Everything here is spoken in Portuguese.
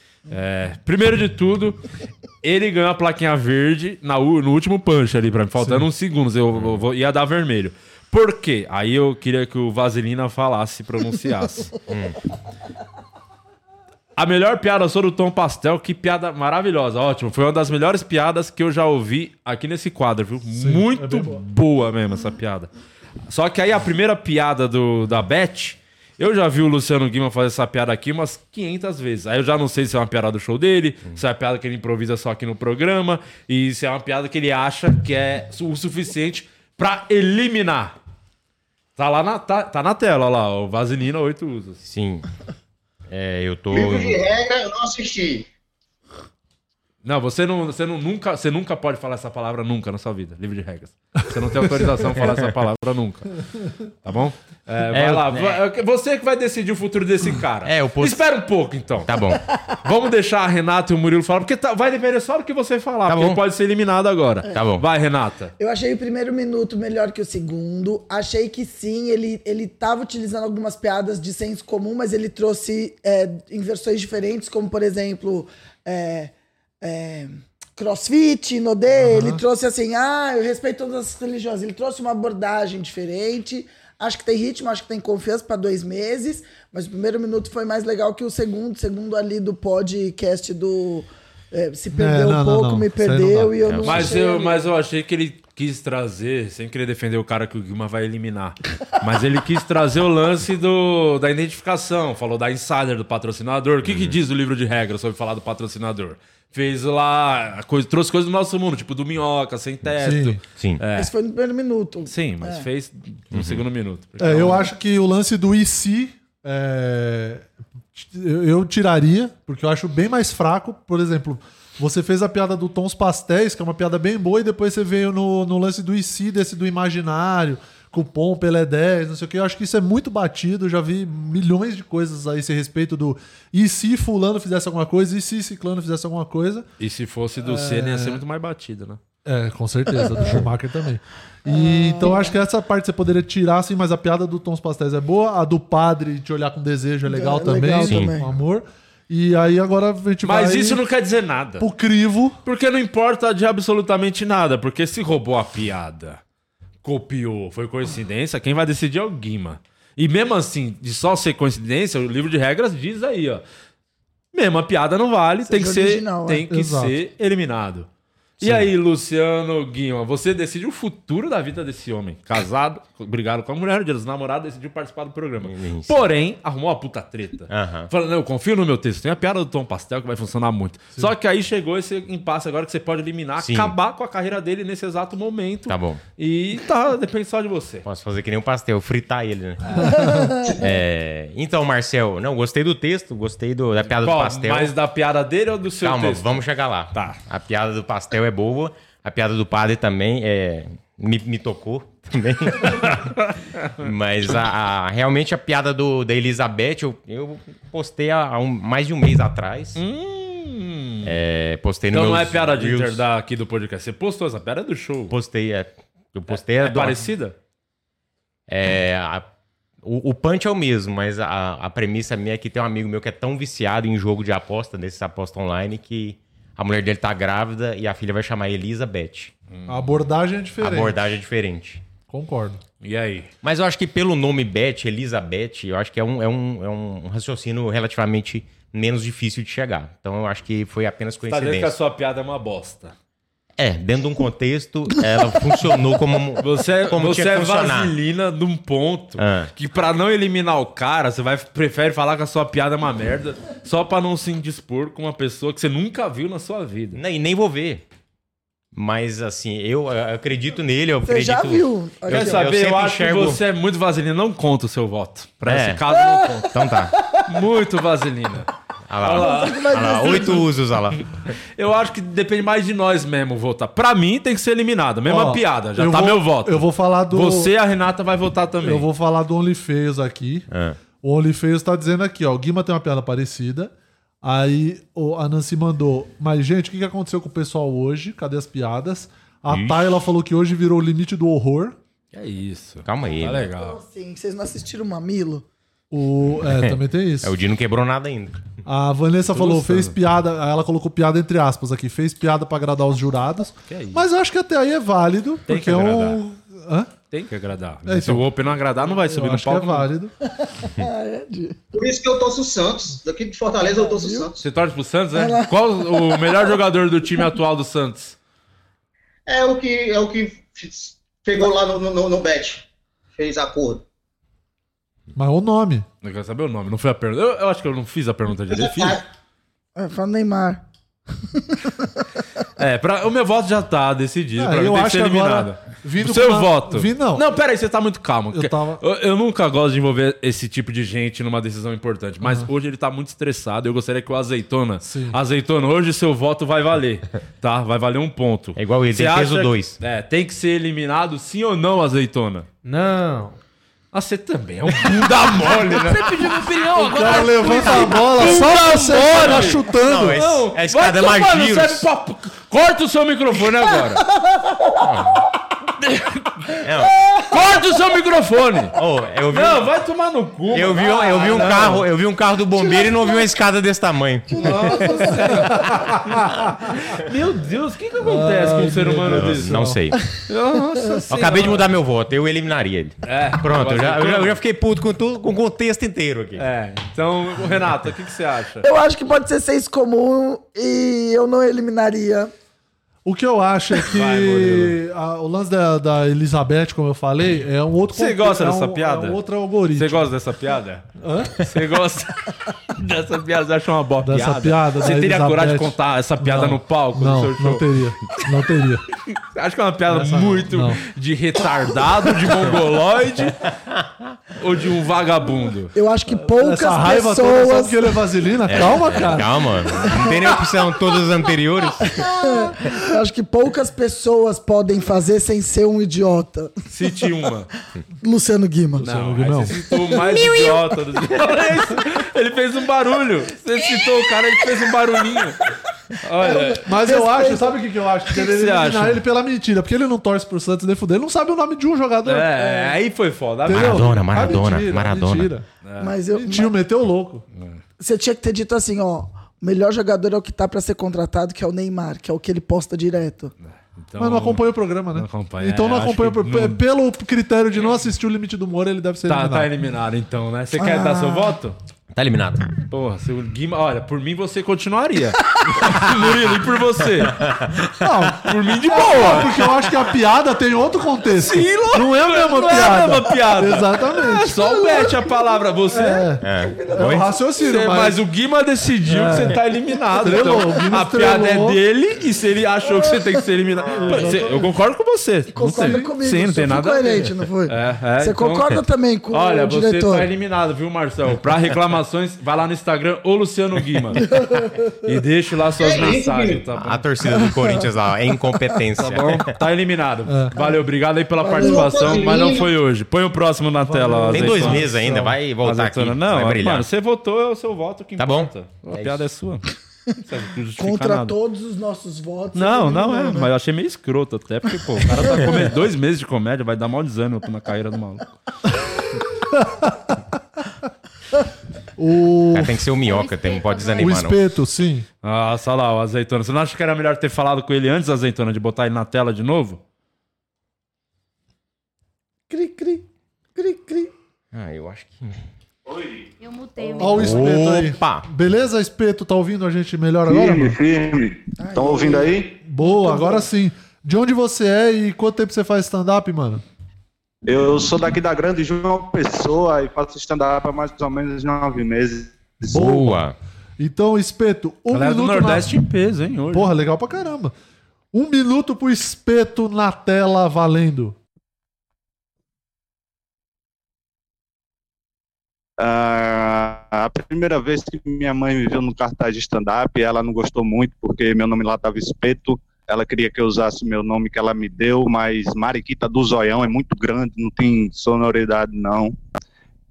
É, primeiro de tudo, ele ganhou a plaquinha verde na u- no último punch ali pra mim, faltando Sim. uns segundos. Eu, eu vou- ia dar vermelho. Por quê? Aí eu queria que o Vaselina falasse, pronunciasse. A melhor piada sobre o Tom Pastel, que piada maravilhosa, ótimo. Foi uma das melhores piadas que eu já ouvi aqui nesse quadro, viu? Muito boa. mesmo essa piada. Só que aí a primeira piada do, da Beth, eu já vi o Luciano Guima fazer essa piada aqui umas 500 vezes. Aí eu já não sei se é uma piada do show dele, se é uma piada que ele improvisa só aqui no programa, e se é uma piada que ele acha que é su- o suficiente pra eliminar. Tá lá na, tá, tá na tela, olha lá, o Vaselina 8 usos. Sim. É, eu tô. Livro de regra, eu não assisti. Não, você não, você não nunca, você nunca pode falar essa palavra nunca na sua vida, livro de regras. Você não tem autorização pra falar essa palavra nunca. Tá bom? É, vai É, eu- lá, é. va- é você que vai decidir o futuro desse cara. É, eu posso- Espera um pouco então. Tá bom. Vamos deixar a Renata e o Murilo falar, porque tá- vai depender só do que você falar, Tá porque bom. ele pode ser eliminado agora. Tá bom. Vai, Renata. Eu achei o primeiro minuto melhor que o segundo. Achei que sim, ele, ele tava utilizando algumas piadas de senso comum, mas ele trouxe é, em versões diferentes, como por exemplo. é, é, Crossfit, Inodê, ele trouxe assim, ah, eu respeito todas as religiões. Ele trouxe uma abordagem diferente. Acho que tem ritmo, acho que tem confiança pra dois meses. Mas o primeiro minuto foi mais legal que o segundo. O segundo ali do podcast do é, se perdeu um pouco, me perdeu e eu não É, mas achei eu, ali. mas eu achei que ele quis trazer, sem querer defender o cara que o Guima vai eliminar, mas ele quis trazer o lance do, da identificação, falou da insider do patrocinador. O que, que diz o livro de regras sobre falar do patrocinador? Fez lá, coisa, trouxe coisas do nosso mundo, tipo do minhoca, sem teto. Sim. Sim. É, Esse foi no primeiro minuto. Sim, mas É. fez no segundo minuto. É, eu acho que o lance do IC é, eu eu tiraria, porque eu acho bem mais fraco. Por exemplo, você fez a piada do Tons Pastéis, que é uma piada bem boa, e depois você veio no, no lance do IC, desse do imaginário, cupom Pelé 10, não sei o que. Eu acho que isso é muito batido. Eu já vi milhões de coisas a esse respeito do e se fulano fizesse alguma coisa, e se ciclano fizesse alguma coisa. E se fosse do É. Senna, ia ser muito mais batido, né? É, com certeza, do Schumacher também. E, então acho que essa parte você poderia tirar, sim, mas a piada do Tons Pastéis é boa, a do padre te olhar com desejo é legal É, também, legal também. com amor. E aí agora a gente vai. Mas isso não quer dizer nada. Pro crivo. Porque não importa de absolutamente nada. Porque se roubou a piada, copiou, foi coincidência, quem vai decidir é o Guima. E mesmo assim, de só ser coincidência, o livro de regras diz aí, ó. Mesmo a piada não vale, tem que, ser, original, tem é. que Exato. ser eliminado. E Sim. aí, Luciano Guima, você decide o futuro da vida desse homem. Casado, brigado com a mulher, dia dos namorados, decidiu participar do programa. Porém, arrumou uma puta treta. Falando, eu confio no meu texto. Tem a piada do Tom Pastel que vai funcionar muito. Só que aí chegou esse impasse agora que você pode eliminar, Sim. acabar com a carreira dele nesse exato momento. Tá bom. E tá, depende só de você. Posso fazer que nem um pastel, fritar ele, né? É, então, Marcel, não, gostei do texto, gostei do- da piada Qual? do pastel. Mais da piada dele ou do seu Calma, texto? vamos chegar lá. Tá. A piada do pastel é boa, a piada do padre também é, me, me tocou também. Mas a, a- realmente a piada do, da Elizabeth eu, eu postei há, há um- mais de um mês atrás. É, postei no Hum, Então não é meus piada de Reels. inter da, aqui do podcast. Você postou essa piada é do show. Postei, é. Eu postei a É do- parecida? É, a- o, o punch é o mesmo, mas a, a premissa minha é que tem um amigo meu que é tão viciado em jogo de aposta, desses aposta online, que a mulher dele tá grávida e a filha vai chamar Elizabeth. A abordagem é diferente. A abordagem é diferente. Concordo. E aí? Mas eu acho que pelo nome Beth, Elizabeth, eu acho que é um, é um, é um raciocínio relativamente menos difícil de chegar. Então eu acho que foi apenas Tá dizendo que coincidência. a sua piada é uma bosta. É, dentro de um contexto, ela funcionou como Você é, como você tinha é que funcionar. vaselina de um ponto Ah. que pra não eliminar o cara, você vai, prefere falar que a sua piada é uma merda só pra não se indispor com uma pessoa que você nunca viu na sua vida. Né, E nem vou ver. Mas assim, eu eh, acredito nele, eu Você acredito. já viu. Eu, Quer saber? Eu, sempre acho enxergo... que você é muito vaselina. Não conta o seu voto. Pra É. esse caso, não conta. Então tá. Muito vaselina. Olha lá, olha lá, oito usos, olha lá. Eu acho que depende mais de nós mesmo votar. Pra mim, tem que ser eliminado. Mesma Ó, piada. Já eu tá vou- meu voto. eu vou falar do- Você e a Renata vai votar também. É. Eu vou falar do OnlyFans aqui. O OnlyFans tá dizendo aqui, ó. O Guima tem uma piada parecida. Aí o, a Nancy mandou. Mas, gente, o que, que aconteceu com o pessoal hoje? Cadê as piadas? A Ixi. Tayla falou que hoje virou o limite do horror. É isso. Calma aí. Tá né? Ah. legal. Sim, assim? vocês não assistiram o Mamilo? O, é, também tem isso. É, o Dino não quebrou nada ainda. A Vanessa Tô falou, gostando. fez piada. Ela colocou piada entre aspas aqui. Fez piada pra agradar os jurados. Mas eu acho que até aí é válido. Tem porque que é agradar. um. Hã? Tem que agradar. É, Se o então. Open não agradar, não vai Eu subir no acho que palco. é não. válido. Por isso que eu torço o Santos. Daqui de Fortaleza eu torço o Santos. Você torce pro Santos, né? Ela- Qual o melhor jogador do time atual do Santos? É o que, é o que f- pegou lá no, no, no bet. Fez acordo. Mas é o nome. Não quero saber o nome, não foi a pergunta. Eu, eu acho que eu não fiz a pergunta de defesa. É, Fala Neymar. É, pra, o meu voto já tá decidido. É, pra eu mim tem que acho ser que agora, eliminado. vindo o seu com uma- voto. Vi- não. Não, peraí, você tá muito calmo. porque Eu, tava- eu, nunca gosto de envolver esse tipo de gente numa decisão importante. Mas hoje ele tá muito estressado. Eu gostaria que o Azeitona. Sim. Azeitona, hoje seu voto vai valer. Tá? Vai valer um ponto. É igual ele, tem peso dois. É, tem que ser eliminado sim ou não, Azeitona? Não. Ah, você também é um bunda mole, né? Você pediu minha opinião, O cara Um levanta a bola só pra você ficar chutando. Não, esse- é a escada é mais giros. Corta o seu microfone agora. É. Corta o seu microfone. eu vi- um- Não, vai tomar no cu. Eu vi, mano. eu vi um Ah, não. carro, eu vi um carro do bombeiro e não vi uma escada desse tamanho. Meu Deus, o que, que acontece com um ser humano Não, desse? não sei. Nossa Eu acabei de mudar meu voto, eu eliminaria ele. É, Pronto, eu já, eu já- eu já fiquei puto com tudo, com o contexto inteiro aqui. É, então, Renato, o que, que você acha? Eu acho que pode ser seis comum e eu não eliminaria. O que eu acho é que a- o lance da, da Elizabeth, como eu falei, é um outro Você conte- gosta é um- dessa piada? É um outro algoritmo. Você gosta dessa piada? Hã? Você gosta dessa piada? Você acha uma boa Dessa piada? piada da Você teria a Elizabeth. coragem de contar essa piada Não, no palco no não, seu show? Não teria. Não teria. Acho que é uma piada Essa não, muito não. de retardado, de mongoloide ou de um vagabundo? Eu acho que poucas Essa raiva toda só pessoas. porque ele é vaselina? É, Calma, é, cara. Calma. Não tem nem opção todas as anteriores. Eu acho que poucas pessoas podem fazer sem ser um idiota. Cite uma. Luciano Guima. Não, aí você citou o mais um. idiota dos Ele fez um barulho. Você citou o cara, ele fez um barulhinho. Olha. Mas eu acho, sabe o que, que eu acho? Que que ele você eliminar acha? ele pela mentira, porque ele não torce pro Santos nem fuder, ele não sabe o nome de um jogador. É, aí foi foda. Entendeu? Maradona, Ah, Maradona, mentira, Maradona. Mentira. É. Mas eu- Mentiu, meteu o louco. Você tinha que ter dito assim, ó. O melhor jogador é o que tá pra ser contratado, que é o Neymar, que é o que ele posta direto. Então- Mas não acompanha o programa, né? Não acompanha, então não é, acho acompanha. o que pro- não- Pelo critério de não assistir o limite do humor, ele deve ser Tá, eliminado. tá eliminado então, né? Você quer é Ah. dar seu voto? Tá eliminado. Porra, seu Guima. Olha, por mim você continuaria. Murilo, e por você? Não, É, por mim de Não, boa. porque eu acho que a piada tem outro contexto. Sim, lógico. não é a mesma Não é a piada. mesma piada. Exatamente. É só o Bet a palavra, você. É. É o raciocínio, Você- mas- mas... o Guima decidiu É. que você tá eliminado. Estrelou, então, o Guima a piada é estrelou. dele e se ele achou que você tem que ser eliminado. É, Pô, você- É, eu concordo com você. Concorda não tem, comigo, Sim, não você tem foi nada. É, coerente, não foi? Você concorda também com o então, Olha, diretor? você tá eliminado, viu, Marcelo? Pra reclamações, vai lá no Instagram ou Luciano Guima. e deixe lá suas mensagens, tá bom? A torcida do Corinthians lá, ó, é incompetência. Tá bom? Tá eliminado. Valeu, obrigado aí pela Valeu, participação, Paulinho. mas não foi hoje. Põe o próximo na tela. Tem Azeitona. dois meses ainda, vai voltar Azeitona, aqui, Não, vai brilhar. mano, você votou, é o seu voto que Tá bom. bom. A É piada é sua. Você não justifica Contra nada. todos os nossos votos. Não, você não é. eliminou, Mas né? eu achei meio escroto até, porque, pô, o cara tá comendo dois meses de comédia, vai dar mal desânimo na carreira do maluco. O... Cara, tem que ser o minhoca, tem, não pode O desanimar, não. espeto, sim. Nossa, olha lá, o azeitona. Você não acha que era melhor ter falado com ele antes, azeitona, de botar ele na tela de novo? Cri, cri, cri, cri. Ah, eu acho que. Eu mutei Olha o espeto aí. Opa! Beleza, espeto? Tá ouvindo a gente melhor agora? Firme, mano? firme. Estão ouvindo aí? Boa, Muito agora bom. sim. De onde você é e quanto tempo você faz stand-up, mano? Eu sou daqui da Grande João Pessoa e faço stand-up há mais ou menos nove meses. Boa. Então, Espeto, um Galera do minuto. Nordeste na... em peso, hein, hoje. Porra, legal pra caramba. Um minuto pro Espeto na tela valendo. Ah, a primeira vez que minha mãe me viu no cartaz de stand-up, ela não gostou muito porque meu nome lá estava Espeto. Ela queria que eu usasse meu nome que ela me deu, mas Mariquita do Zoião é muito grande, não tem sonoridade não.